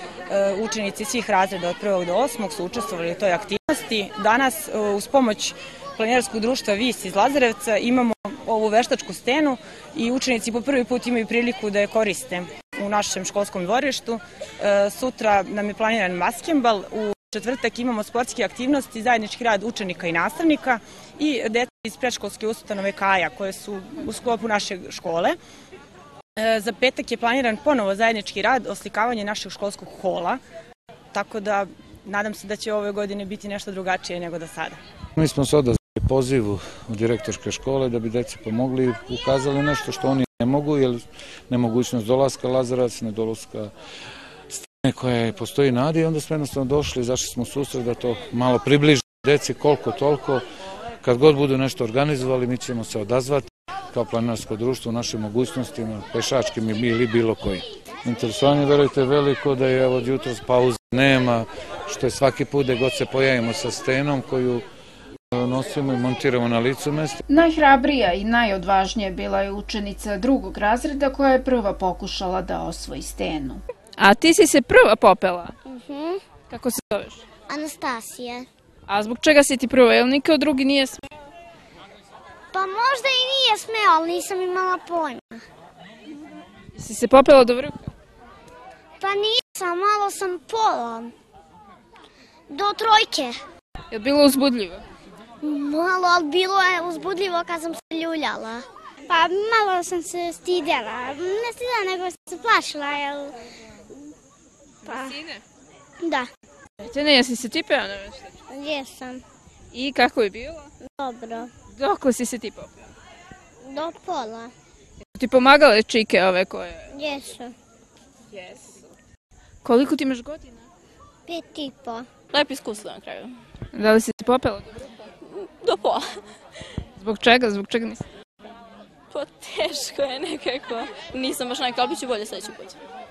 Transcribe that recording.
E, učenici svih razreda od 1. do 8. su učestvovali u toj aktivnosti. Danas e, uz pomoć planinarskog društva VIS iz Lazarevca imamo ovu veštačku stenu i učenici po prvi put imaju priliku da je koriste u našem školskom dvorištu. E, sutra nam je planiran maskembal, u četvrtak imamo sportske aktivnosti, zajednički rad učenika i nastavnika i deca iz predškolske ustanove Kaja koje su u sklopu naše škole. E, za petak je planiran ponovo zajednički rad, oslikavanje našeg školskog hola, tako da nadam se da će ove godine biti nešto drugačije nego do sada. Mi smo se odazvali pozivu u direktorske škole da bi deci pomogli i ukazali nešto što oni ne mogu, jer nemogućnost dolaska Lazarac, nedolaska stane koja postoji nadi, onda smo jednostavno došli, zašli smo susret da to malo približi deci koliko toliko, kad god budu nešto organizovali mi ćemo se odazvati kao planinarsko društvo u našim mogućnostima, pešačkim ili bilo koji. Interesovanje, verujte, veliko da je od jutra pauze nema, što je svaki put da god se pojavimo sa stenom koju e, nosimo i montiramo na licu mesta. Najhrabrija i najodvažnija bila je učenica drugog razreda koja je prva pokušala da osvoji stenu. A ti si se prva popela? Mhm. Uh -huh. Kako se zoveš? Anastasija. A zbog čega si ti prva? Jel nikao drugi nije smeo? Pa možda i nije smeo, ali nisam imala pojma. Si se popela do vrha? Pa nisam, malo sam pola. Do trojke. Je li bilo uzbudljivo? Malo, ali bilo je uzbudljivo kad sam se ljuljala. Pa malo sam se stidela. Ne stidela, nego sam se plašila, jel... Pa... Sine? Da. Te ne, jesi se ti peo na veštačku? Jesam. I kako je bilo? Dobro. Doko si se ti popeo? Do pola. Ti pomagale čike ove koje? Jesu. Jesu. Koliko ti imaš godina? Pet i po. Lepo iskustvo na kraju. Da li si se popela do Do pola. Zbog čega? Zbog čega nisi? Pa teško je nekako. Nisam baš nekako, ali bit ću bolje sledeći put.